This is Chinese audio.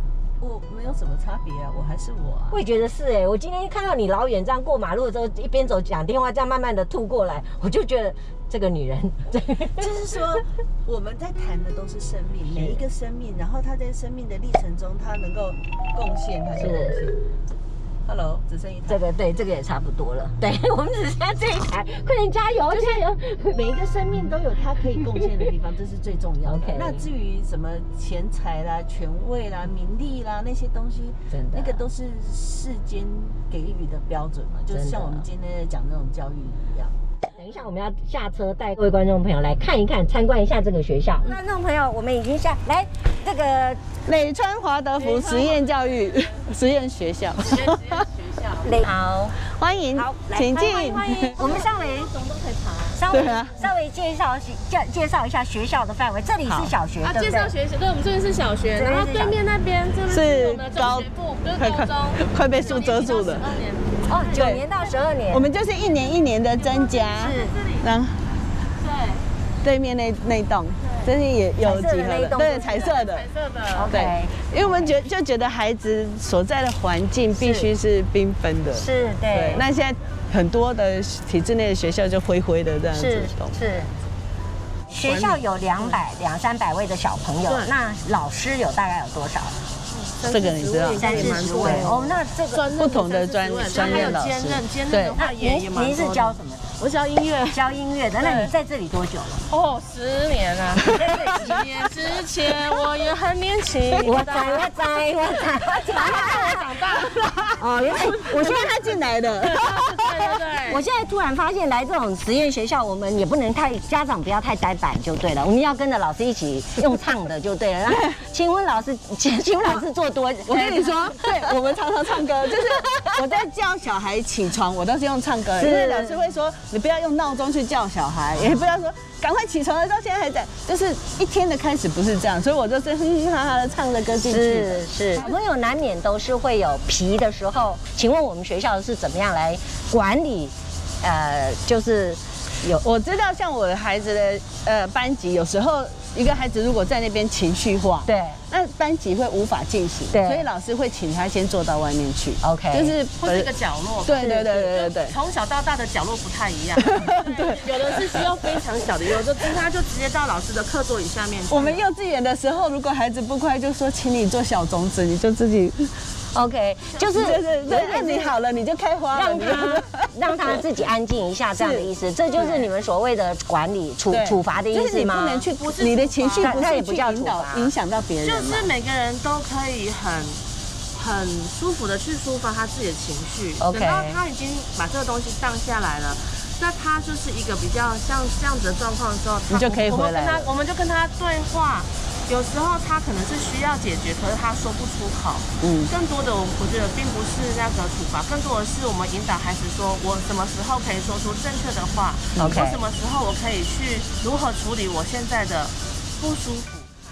我没有什么差别啊，我还是我啊我。也觉得是哎、我今天看到你老远这样过马路的时候，一边走讲电话，这样慢慢的吐过来，我就觉得这个女人，对就是说，我们在谈的都是生命，每一个生命，然后他在生命的历程中，他能够贡献，他就贡献。Hello，只剩一台。这个对这个也差不多了。对 我们只剩下这一台，快点加油加油！每一个生命都有它可以贡献的地方，这是最重 要的。 OK 那至于什么钱财啦、权位啦、名利啦那些东西，真的那个都是世间给予的标准嘛，就是真的像我们今天在讲那种教育一样。等一下，我们要下车带各位观众朋友来看一看、参观一下这个学校。观众朋友，我们已经下来这个美川华德福实验教育实验学校，雷好。欢迎好，来欢迎欢迎。我们稍 微稍微对啊稍微介绍一介介绍一下学校的范围，这里是好小学，啊，对介不对绍？学习，对，我们这边是小学，这边是然后对面那边这边是我们的中学部，就是高中，快被树九年级到十二年级哦，九对年到十二年，们就是一年一年的增加是然后对，对面那那栋，这是也彩色的那一栋对色的彩色的， OK，因为我们觉就觉得孩子所在的环境必须是缤纷的，是对对。，那现在很多的体制内的学校就灰灰的这样子是懂。是。学校有两百两三百位的小朋友，对那老师有大概有多少？这个你知道三四十位对哦，那这个不同的专专专任任老老师，师兼任兼任对的那话也也您蛮您是多的教什么的？我教音乐，教音乐的。那你在这里多久了？哦，十 年啊！十年之前我也很年轻， 我在我在我在我在。长大。 哦，原来我现在他进来的。对对对，我现在突然发现，来这种实验学校，我们也不能太家长不要太呆板就对了，我们要跟着老师一起用唱的就对了。然后请问老师，请请问老师做多？ 我跟你说，对我们常常唱歌，就是我在叫小孩起床，我都是用唱歌的，是因为老师会说你不要用闹钟去叫小孩， 也不要说赶快起床了，到现在还在，就是一天的开始不是这样，所以我就是哼哼哈哈的唱着歌进去的。是是，小朋友难免都是会有皮的时候，请问我们学校是怎么样来管理？呃，就是有我知道，像我的孩子的呃班级，有时候一个孩子如果在那边情绪化，对那班级会无法进行，对所以老师会请他先坐到外面去 OK 就是或是一个角落。对对对对对对从小到大的角落不太一样。 对。有的是需要非常小的，有的是他就直接到老师的课桌椅下面去。我们幼稚园的时候，如果孩子不乖，就说请你做小种子，你就自己 OK，就是就是 对，那你好了，你就开花了。让他让他自己安静一下，这样的意思，这就是你们所谓的管理处对处罚的意就是思你不吗？能去，不是你的情绪处罚不那是也不去叫引处导罚影响到别就人嘛是。每个人都可以很很舒服的去抒发他自己的情绪。 OK 等到他已经把这个东西荡下来了，那他就是一个比较像这样子的状况的时候，他你就可以我们回来跟他了，我们就跟他对话。有时候他可能是需要解决，可是他说不出口。嗯更多的我我觉得并不是那个处罚，更多的是我们引导孩子说，我什么时候可以说出正确的话 OK 我什么时候我可以去如何处理我现在的不舒服。